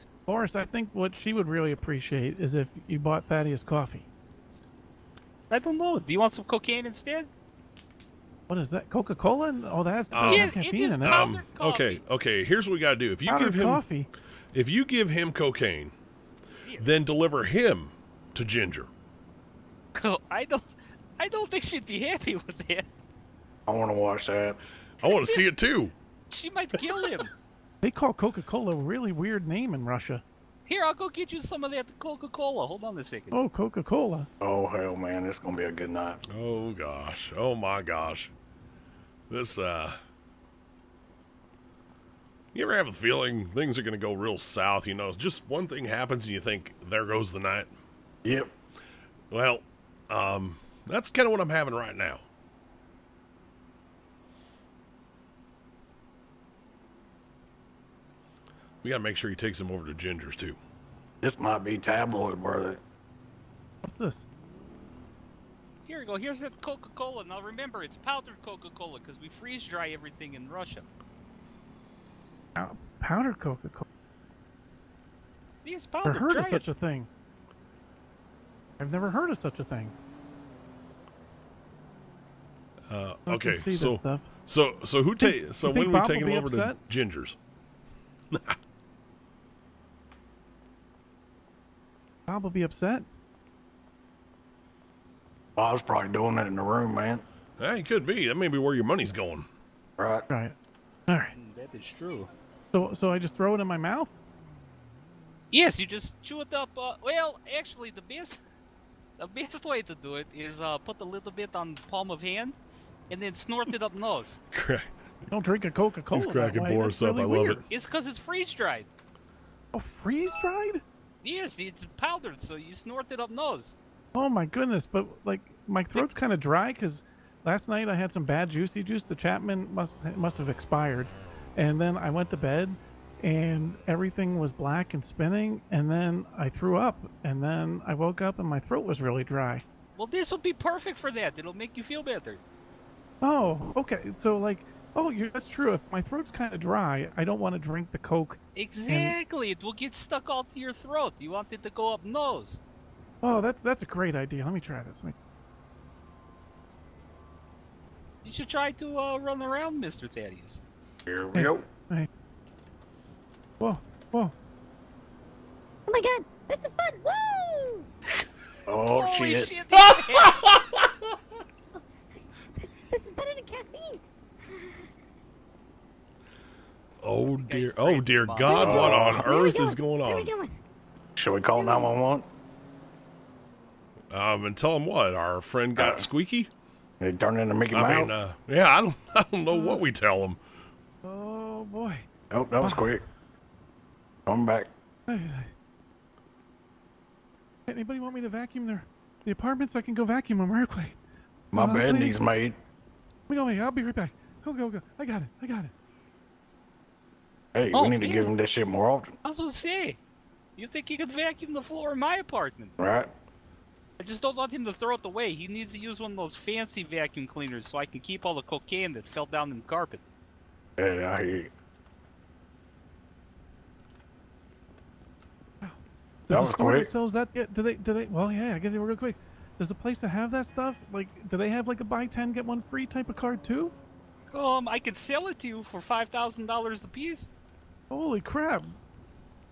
Boris, I think what she would really appreciate is if you bought Thaddeus coffee. I don't know. Do you want some cocaine instead? What is that? Coca Cola? Oh, that has Um, Yeah, caffeine is in it. um, okay, okay. Here's what we got to do. If you Powdered give him coffee. if you give him cocaine, Yes. then deliver him to Ginger. I don't. I don't think she'd be happy with that. I want to watch that. I want to see it too. She might kill him. They call Coca Cola a really weird name in Russia. Here, I'll go get you some of that Coca-Cola. Hold on a second. Oh, Coca Cola. Oh hell, man, it's gonna be a good night. Oh gosh. Oh my gosh. This uh You ever have a feeling things are going to go real south? You know, just one thing happens and you think, there goes the night. Yep. Well, um, that's kind of what I'm having right now. We got to make sure he takes him over to Ginger's too. This might be tabloid worthy. What's this? Here you go. Here's that Coca-Cola. Now remember, it's powdered Coca-Cola because we freeze dry everything in Russia. Pow- powdered Coca-Cola. Yes, Never heard Try of it. such a thing. I've never heard of such a thing. Uh, okay, see so this stuff. so so who take so you when are we Bob will taking him over upset? to Ginger's? Bob will be upset. I was probably doing it in the room, man. Eh, it could be. That may be where your money's going. Right. Right. All right. Mm, That is true. So so I just throw it in my mouth. Yes, you just chew it up. Uh, well, actually, the best the best way to do it is uh, put a little bit on palm of hand, and then snort it up nose. Correct. Don't drink a Coca-Cola. He's that cracking way. Boris That's up. really I love weird. it. It's because it's freeze dried. Oh, freeze dried? Yes, it's powdered, so you snort it up nose. Oh my goodness! But like my throat's kind of dry because last night I had some bad juicy juice. The Chapman must must have expired, and then I went to bed, and everything was black and spinning, and then I threw up, and then I woke up and my throat was really dry. Well, this will be perfect for that. It'll make you feel better. Oh, okay. So like, oh, you're, that's true. If my throat's kind of dry, I don't want to drink the Coke. Exactly. It will get stuck all to your throat. You want it to go up nose. Oh, that's that's a great idea. Let me try this. Me- You should try to uh, run around, Mr. Thaddeus. Here we go. Hey. Whoa, whoa. Oh my god, this is fun! Woo! Oh, Holy shit. shit! This is better than caffeine. Oh dear. Oh dear God! it. What on Where Where we earth is going? going Where we on? going? Should we call 911? Um, and tell them what our friend got Uh, squeaky. They turn into Mickey I Mouse? mean, uh, yeah, I don't, I don't know what we tell them. Oh boy. oh, that was quick. Come back. Hey, hey. Anybody want me to vacuum their the apartments? I can go vacuum them real quick. My Uh, bed needs made. Let me go away. I'll be right back. Okay, okay. I got it. I got it. Hey, Oh, we need to yeah. give him this shit more often, I was gonna say, you think he could vacuum the floor in my apartment? right? I just don't want him to throw it away. He needs to use one of those fancy vacuum cleaners so I can keep all the cocaine that fell down in the carpet. Yeah, I hear you. Does That the was store that quick. sells that? Yeah, do they? Do they? Well, yeah. I guess they were real quick. Does the place that have that stuff like? Do they have like a buy ten get one free type of card too? Um, I could sell it to you for five thousand dollars a piece. Holy crap!